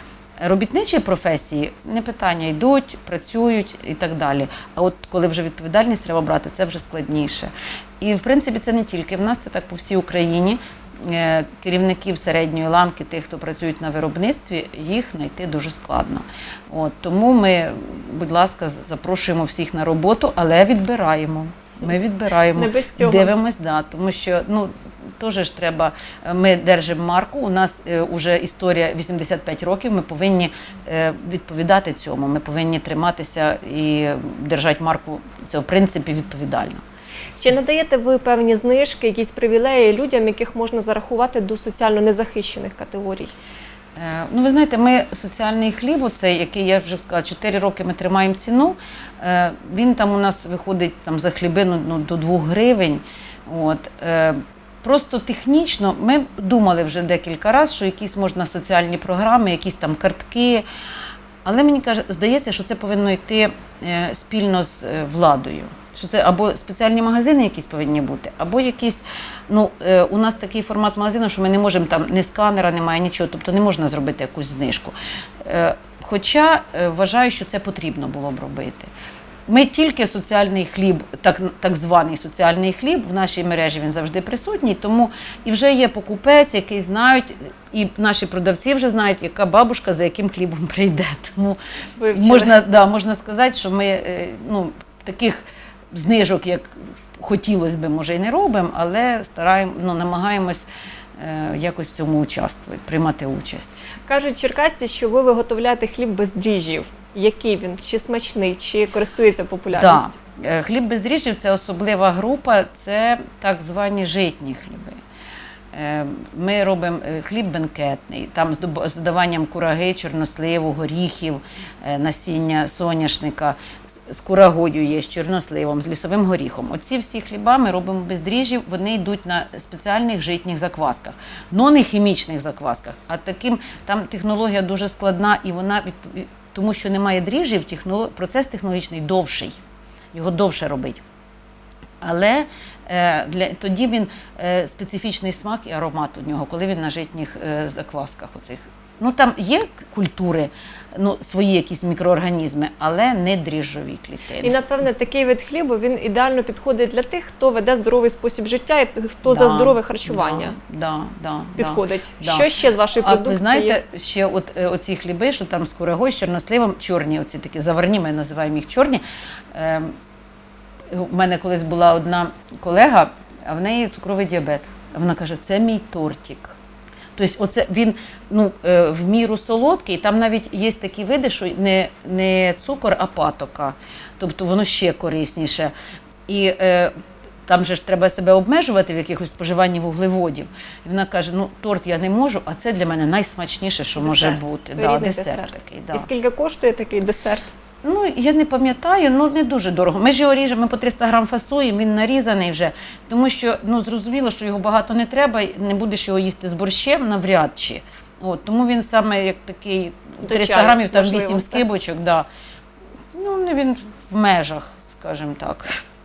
Робітничі професії не питання, йдуть, працюють і так далі. А от коли вже відповідальність треба брати, це вже складніше. І в принципі це не тільки в нас, це так по всій Україні. Е, Керівників середньої ланки, тих, хто працюють на виробництві, їх знайти дуже складно. От, тому ми, будь ласка, запрошуємо всіх на роботу, але відбираємо. Ми відбираємо, дивимось, да, тому що ну теж треба. е, Ми держимо марку. У нас е, уже історія 85 років. Ми повинні е, відповідати цьому. Ми повинні триматися і держати марку. Це в принципі відповідально. Чи надаєте ви певні знижки, якісь привілеї людям, яких можна зарахувати до соціально незахищених категорій? Е, Ну, ви знаєте, ми соціальний хліб, оцей, який я вже сказала, 4 роки ми тримаємо ціну. е, Він там у нас виходить там за хлібину ну, до 2 гривень. От. Просто технічно ми думали вже декілька разів, що якісь можна соціальні програми, якісь там картки. Але мені каже, здається, що це повинно йти е, спільно з е, владою. Що це або спеціальні магазини якісь повинні бути, або якісь. Ну, е, у нас такий формат магазину, що ми не можемо там ні сканера, немає нічого, тобто не можна зробити якусь знижку. Хоча вважаю, що це потрібно було б робити. Ми тільки соціальний хліб, так, так званий соціальний хліб, в нашій мережі він завжди присутній, тому і вже є покупець, який знають, і наші продавці вже знають, яка бабушка за яким хлібом прийде. Тому Вивчили. можна, да, можна сказати, що ми е, ну, таких знижок, як хотілося б, може, і не робимо, але стараємо, ну, намагаємось якось в цьому участвувати, приймати участь. Кажуть черкасці, що ви виготовляєте хліб без дріжджів. Який він? Чи смачний, чи користується популярністю? Да. Е, Хліб без дріжджів це особлива група, це так звані житні хліби. Е, Ми робимо е, хліб бенкетний, там з додаванням кураги, чорносливу, горіхів, е, насіння соняшника, з- курагою є, з чорносливом, з лісовим горіхом. Оці всі хліба ми робимо без дріжджів, вони йдуть на спеціальних житніх заквасках. Но не хімічних заквасках, а таким там технологія дуже складна і вона тому що немає дріжджів, процес технологічний довший. Його довше робить. Але е, для, тоді він е, специфічний смак і аромат у нього, коли він на житніх е, заквасках. Оцих. Ну там є культури, ну, свої якісь мікроорганізми, але не дріжджові клітини. І напевне такий вид хлібу він ідеально підходить для тих, хто веде здоровий спосіб життя і хто за здорове харчування Да, да, да, підходить. да. Що ще з вашої А продукції? ви знаєте, ще от е, оці хліби, що там з курагою, з чорносливом, чорні, оці такі заварні, ми називаємо їх чорні. Е, у мене колись була одна колега, а в неї цукровий діабет. Вона каже, це мій тортик. Тобто, оце він ну, е, в міру солодкий, там навіть є такі види, що не, не цукор, а патока. Тобто воно ще корисніше. І е, там же ж треба себе обмежувати в якихось споживанні вуглеводів. І вона каже: ну торт я не можу, а це для мене найсмачніше, що може бути. Да, десерт, десерт. такий. Да. І скільки коштує такий десерт? Ну, я не пам'ятаю, ну не дуже дорого. Ми ж його ріжемо, ми по 300 грам фасуємо, він нарізаний вже. Тому що ну, зрозуміло, що його багато не треба, не будеш його їсти з борщем навряд чи. От, тому він саме як такий До 300 чаю, грамів, там можливо, 8 так. скибочок. Да. Ну, він в межах, скажімо так.